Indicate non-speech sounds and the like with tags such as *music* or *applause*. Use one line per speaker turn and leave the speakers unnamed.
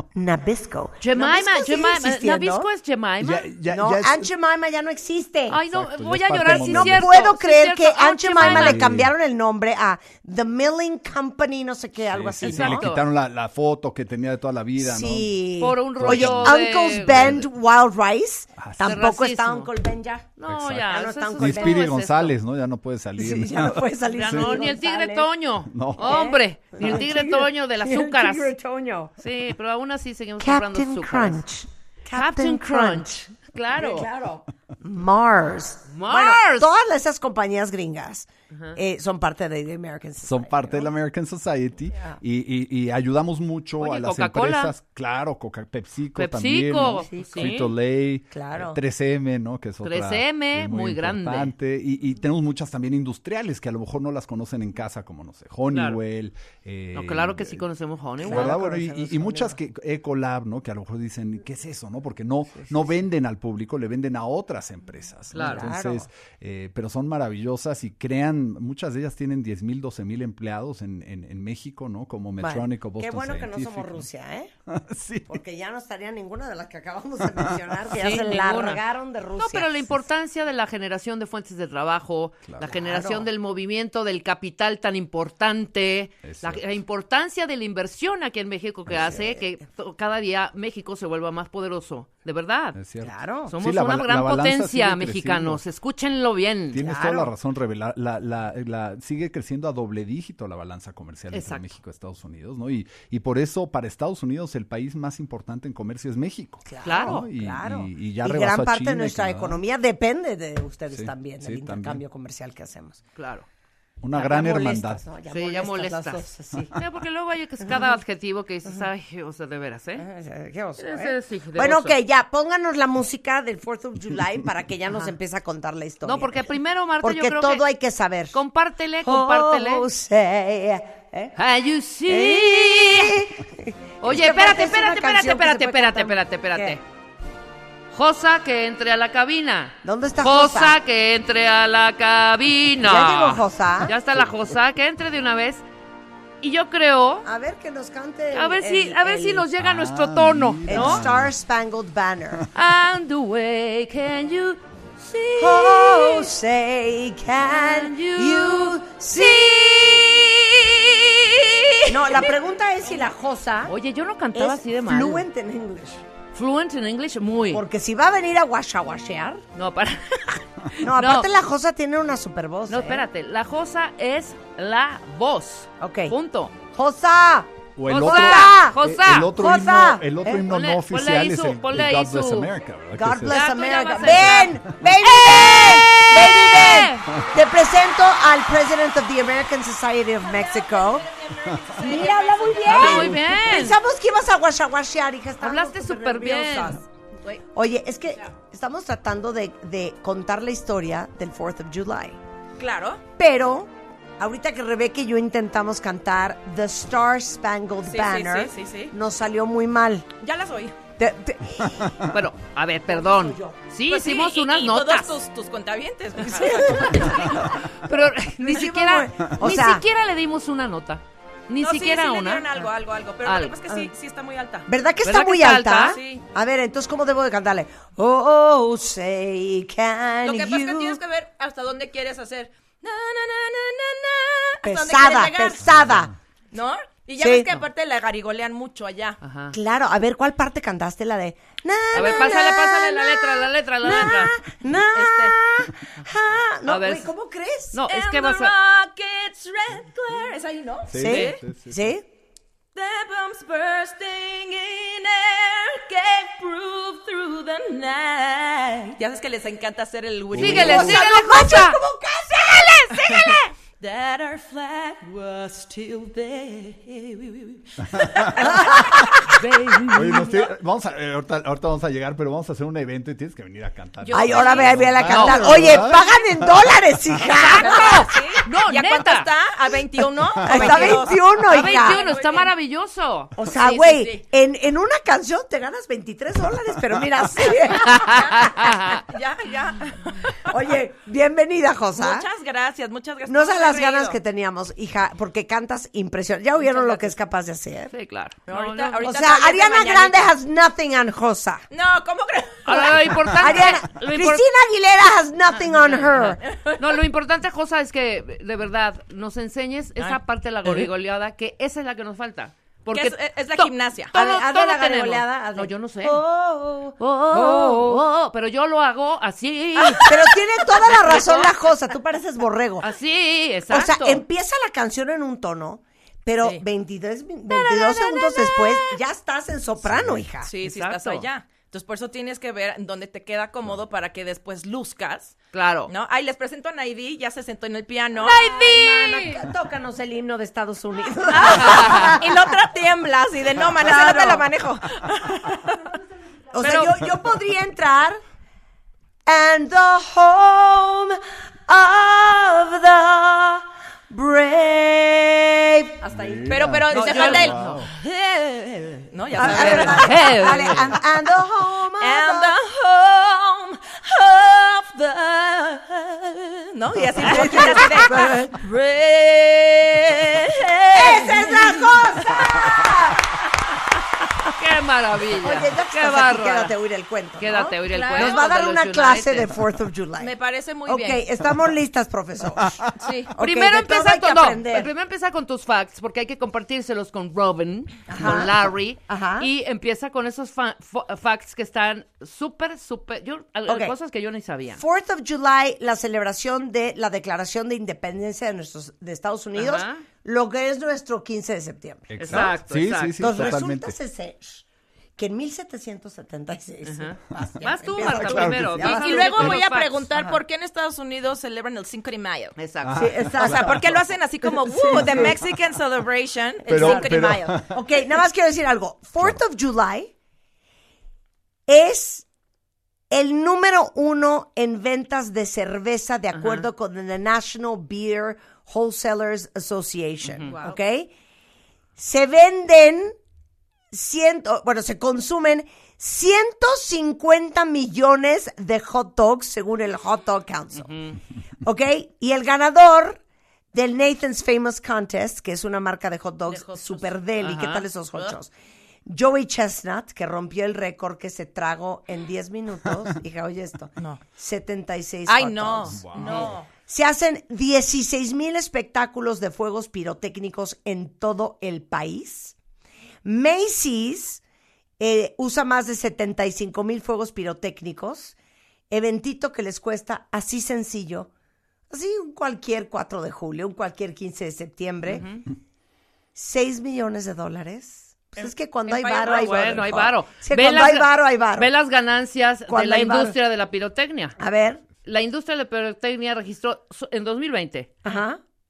Nabisco.
Jemima,
Nabisco sigue
Jemima. eh,
existiendo.
¿Nabisco es Jemima?
Ya- ya-
No,
ya es-
Aunt Jemima ya no existe.
Ay, no,
Exacto, ya
voy
es
a
parte
llorar,
del
sí es
no
movimiento.
cierto.
puedo
sí
creer
es
que
cierto.
Aunt Jemima le
Sí.
cambiaron el nombre a The Milling Company, no sé qué, algo
eh, Sí,
así,
sí,
¿no?
Le quitaron la, la foto que tenía de toda la vida, ¿no?
Sí.
Por un
Oye,
rollo de-
Uncle's Bend Wild Rice.
Ah, sí.
Tampoco
De
está
racismo.
Uncle Ben ya.
No,
Exacto.
ya.
Ya no
eso
están
es-
con
Ni
¿Cómo
Speedy
es esto?
González, ¿no? Ya no puede salir.
Sí, *laughs* ya no puede salir.
Ya
Sí.
no, ni el tigre
González.
Toño.
No.
Hombre, ni el tigre
*laughs*
Toño de las
Ni el
azúcaras.
tigre Toño.
Sí, pero aún así seguimos comprando
Captain
azúcares.
Crunch.
Captain Crunch. Claro.
Claro. Mars. Bueno,
Mars.
todas esas compañías gringas eh, son parte de The American Society.
*laughs* Son parte de la American Society y, y- y ayudamos mucho
Oye,
a las
Coca-Cola.
empresas. Claro, Coca Pepsico,
Pepsico,
también. ¿no?
sí.
Frito Lay,
Claro.
eh, 3M, ¿no? Que es otra
3M,
eh,
muy grande.
importante. Y, y tenemos muchas también industriales que a lo mejor no las conocen en casa, como no sé, Honeywell. eh,
No, claro que sí conocemos Honeywell.
¿verdad? Bueno, y, y- y muchas que Ecolab, ¿no? Que a lo mejor dicen, ¿qué es eso? ¿No? Porque no, no venden al público, le venden a otras empresas. ¿no?
Claro.
Entonces, eh, pero son maravillosas y crean, muchas de ellas tienen 10 mil, 12 mil empleados en, en- en México, ¿no? Como Metronic o
Bueno, Qué
Boston
bueno que no somos
Scientific,
Rusia, ¿eh?
*laughs* sí.
Porque ya no estaría ninguna de las que acabamos
*laughs*
de mencionar, que ya
Sí,
se
ninguna.
largaron de Rusia.
No, pero la importancia de la generación de fuentes de trabajo, la generación
Claro.
del movimiento del capital tan importante,
Es
la,
cierto.
la importancia de la inversión aquí en México que hace que to- cada día México se vuelva más poderoso, de verdad.
Es cierto.
Claro.
Somos
Sí, la
una
bala- la
gran
balanza
potencia,
sigue
mexicanos, escúchenlo bien.
Tienes
Claro.
toda la razón, revelar. La, la- la- sigue creciendo a doble dígito la balanza comercial entre
Exacto.
México y Estados Unidos, ¿no? Y, y por eso, para Estados Unidos, el país más importante en comercio es México.
Claro,
¿no? Y,
claro.
y- y ya
Y
rebasó
gran
a
parte
China
de
y
nuestra
Canadá.
economía depende de ustedes
Sí,
también, del
sí,
intercambio
también.
comercial que hacemos.
Claro.
Una
Ya
gran hermandad.
molestas, ¿no?
Sí, ya
molestas las
molestas.
dos, sí.
*laughs*
No, porque luego hay que cada adjetivo que dices, ay, o sea, de veras, ¿eh?
Eh, qué oso,
Ese
¿eh?
es hijo de
Bueno,
oso.
ok, ya, pónganos la música del 4th of
*laughs*
July para que ya nos empiece a contar la historia.
No, porque primero, Marta,
Porque
yo creo
todo
que...
hay que saber.
Compártele, compártele.
Oh, say, ¿eh?
Ah, you see. Oye,
Es que Este
espérate,
es una
espérate, espérate,
canción que
espérate,
se puede
espérate,
cantar.
espérate, espérate. Josa que entre a la cabina.
¿Dónde está Josa?
Josa que entre a la cabina.
Ya llegó Josa.
Ya está la Josa, que entre de una vez. Y yo creo,
A ver que nos cante.
a ver
el-
si, a ver
el-
si nos llega
Ah,
nuestro tono,
mira.
el
¿no?
Star Spangled Banner.
*laughs* And the way can you see?
Oh, say, can you
see?
No, la pregunta es si la Josa
Oye, yo no
es
cantaba así de mal.
fluent en English.
Fluent in English, muy.
Porque si va a venir a guachaguachear.
No, para.
*laughs* No,
*laughs*
aparte la Josa tiene una super voz.
No,
¿eh?
espérate. La Josa es la voz.
Ok.
*laughs*
Punto.
¡Josa!
O el
Josa,
otro,
eh,
eh,
Josa,
el otro
Josa.
himno, el otro
Eh,
himno
ponle-
no
ponle
oficial
ahí
es
su-
el, el
ponle ahí
God Bless
su-
America, ¿verdad? Que
God
es el-
bless
Ya, Ah, tú ya
America.
vas a
¡Ven!
entrar. ¡Eh!
¡Baby, ven! ¡Baby, ven! Te presento al President of the American Society of Mexico. Mira, habla muy bien.
Habla muy bien.
Pensamos que ibas a guachaguachear, hija. estábamos
Hablaste súper bien.
nerviosas. Oye, es que estamos tratando de, de contar la historia del 4th of July.
Claro.
Pero ahorita que Rebeca y yo intentamos cantar The Star Spangled
Sí, sí,
Banner,
sí, sí, sí.
nos salió muy mal.
Ya las oí.
Te- te-
Bueno, a ver, perdón. Sí,
Pues sí,
hicimos
y-
unas
y
notas.
Todos tus, tus contabientes. *laughs*
Pero ni
hicimos
siquiera,
muy- o
ni
sea-
siquiera le dimos una nota. Ni
No, sí,
siquiera
sí le
una.
dieron algo, algo, algo. Pero
Algo. Ah.
lo que pasa es que sí, sí está muy alta.
¿Verdad que está
¿Verdad que
muy
está
alta?
alta?
Sí.
A ver, entonces, ¿cómo debo de cantarle? Oh, say can
Lo que pasa es que
you-
tienes que ver hasta dónde quieres hacer. Na, na, na, na, na, na, hasta dónde
Pesada,
quieres llegar,
pesada.
¿No? Y ya
Sí.
ves que aparte la garigolean mucho allá.
Ajá.
Claro, a ver, ¿cuál parte cantaste? La de... na,
A ver,
na,
pásale,
na,
pásale la
na,
letra, la letra, la
na,
letra.
na,
Este.
ja. No,
A ver.
güey, ¿cómo crees?
No, es
And
que
the
vas a.
rockets red glare. Es ahí, ¿no?
Sí,
¿Sí?
sí, sí, sí.
¿Sí?
The bombs bursting in air gave proof through the night. Ya sabes que les encanta hacer el witch.
Síguele,
O sea,
síguele,
no manches,
Cuca.
¿cómo crees?
That our flag was still there. Ah.
Oye, nos tiene- vamos a, eh, ahorita, ahorita vamos a llegar, pero vamos a hacer un evento y tienes que venir a cantar.
Yo-
Ay, ahora ve, ve a la
No,
cantar.
¿verdad?
Oye, pagan en dólares, hija.
*laughs* ¿Sí?
No,
¿Y a
neta.
cuánto está? ¿A 21?
*laughs*
¿O
Está
22?
21,
A
hija.
21, está
Muy bien. *laughs*
maravilloso.
O sea,
Sí, sí,
güey,
sí.
en, en una canción te ganas 23 dólares, pero mira, sí. ¿eh?
*laughs* Ah.
Ya, ya.
Oye, bienvenida,
¿Ah?
Josa.
Muchas gracias, muchas gracias.
No sé
Me he
las
reído.
ganas que teníamos, hija, porque cantas impresionante. Ya oyeron
Muchas
lo que es capaz de hacer.
Sí, claro.
No,
No,
ahorita-
no.
O
ahorita-
sea,
todavía es de
Ariana
mañanita.
Grande has nothing on Josa.
No, ¿cómo crees?
Ahora, lo importante.
Ariana,
Ah, *laughs* lo impor-
Cristina Aguilera has nothing on her.
No, lo importante, Josa, es que de verdad nos enseñes esa parte de
¿Eh?
la gorigoleada, que esa es la que nos falta. Porque
Que es- es- es la
to-
gimnasia.
*laughs* Todo,
A ver, hazle
todo
la
tenemos.
garigoleada, hazle.
No, yo no sé.
Oh,
Oh, oh, oh, pero yo lo hago así.
Pero tiene toda la razón la Josa, tú pareces borrego.
Así,
O sea,
exacto.
empieza la canción en un tono, pero
Sí.
23, 22 segundos después ya estás en soprano, hija.
Sí, sí
Ah, Exacto.
estás allá. Entonces, por eso tienes que ver en dónde te queda cómodo para que después luzcas.
Claro.
¿No? Ay, les presento a Naidi, ya se sentó en el piano.
¡Ay, di!
Mana, Tócanos el himno de Estados Unidos.
*laughs* y la otra tiembla así de no, man, esa no te la manejo.
*laughs* O
Pero-
sea, yo, yo podría entrar. And the home of the brave. Hasta ahí.
Pero, pero,
No, Ah,
se
yo-
falta el.
wow.
No, ya
A- a
sabes.
ver,
*laughs*
dale, dale, Ah, and, and the home of
And
the-
the home of the. ¿No? Y así tú quieres así de.
¡Esa es la cosa!
¡Qué maravilla!
Oye, ya que
¡Qué
estás aquí,
bárbara!
quédate a oír el cuento. ¿no?
Quédate a oír el
Claro.
cuento
Nos va a dar
pues, de
una
los
clase de
United.
4th of July.
Me parece muy
ok,
bien.
estamos listas,
*laughs*
profesor.
Sí.
Ok,
primero
de todo hay
empieza
que
con, no,
aprender.
primero empieza con tus facts, porque hay que compartírselos con Robin,
Ajá.
con Larry,
Ajá.
y empieza con esos fa- fo- facts que están súper, súper, yo, al-
Ok.
cosas que yo ni sabía.
4th of July, la celebración de la Declaración de Independencia de, nuestros, de Estados Unidos,
Ajá.
lo que es nuestro 15 de septiembre.
Exacto,
Sí,
exacto.
sí, Eh, sí,
Nos
totalmente.
resulta ser que en 1776...
Ajá.
Vas, ya,
Vas tú,
empieza
Marta,
Claro que
primero.
sí.
Vas
Y
tú,
luego
con
voy
los
a
facts.
preguntar
Ajá.
por qué en Estados Unidos celebran el 5 de mayo.
Exacto.
Sí, exacto.
O sea, ¿por qué lo hacen así como, "Woo, the Mexican celebration, el
Pero-
5 de
pero- *laughs*
mayo?
Ok, nada más quiero decir algo. 4th of July es el número uno en ventas de cerveza de acuerdo con the National Beer Wholesalers Association.
Ujú. Wow.
Ok. Se venden, ciento, bueno, se consumen 150 millones de hot dogs según el Hot Dog Council. ¿Ok? Y el ganador del Nathan's Famous Contest, que es una marca de hot dogs
De hot dogs.
super deli, ¿qué
Ajá.
tal esos hot dogs? Joey Chestnut, que rompió el récord que se trago en 10
*laughs*
minutos. Hija, oye esto.
No.
76
Ay,
hot
no,
dogs.
no.
Se hacen 16 mil espectáculos de fuegos pirotécnicos en todo el país. Macy's eh, usa más de 75 mil fuegos pirotécnicos. Eventito que les cuesta así sencillo. Así un cualquier 4 de julio, un cualquier 15 de septiembre. 6 millones de dólares. Pues es que cuando
en
hay
Fire
varo, hay varo.
Bueno, hay
hijo.
varo.
Es que
Ve
cuando
las-
hay varo, hay varo.
Ve las ganancias de
Cuando
la
hay varo.
industria de la pirotecnia.
A ver.
La industria de la pirotecnia registró so- en 2020
Ajá.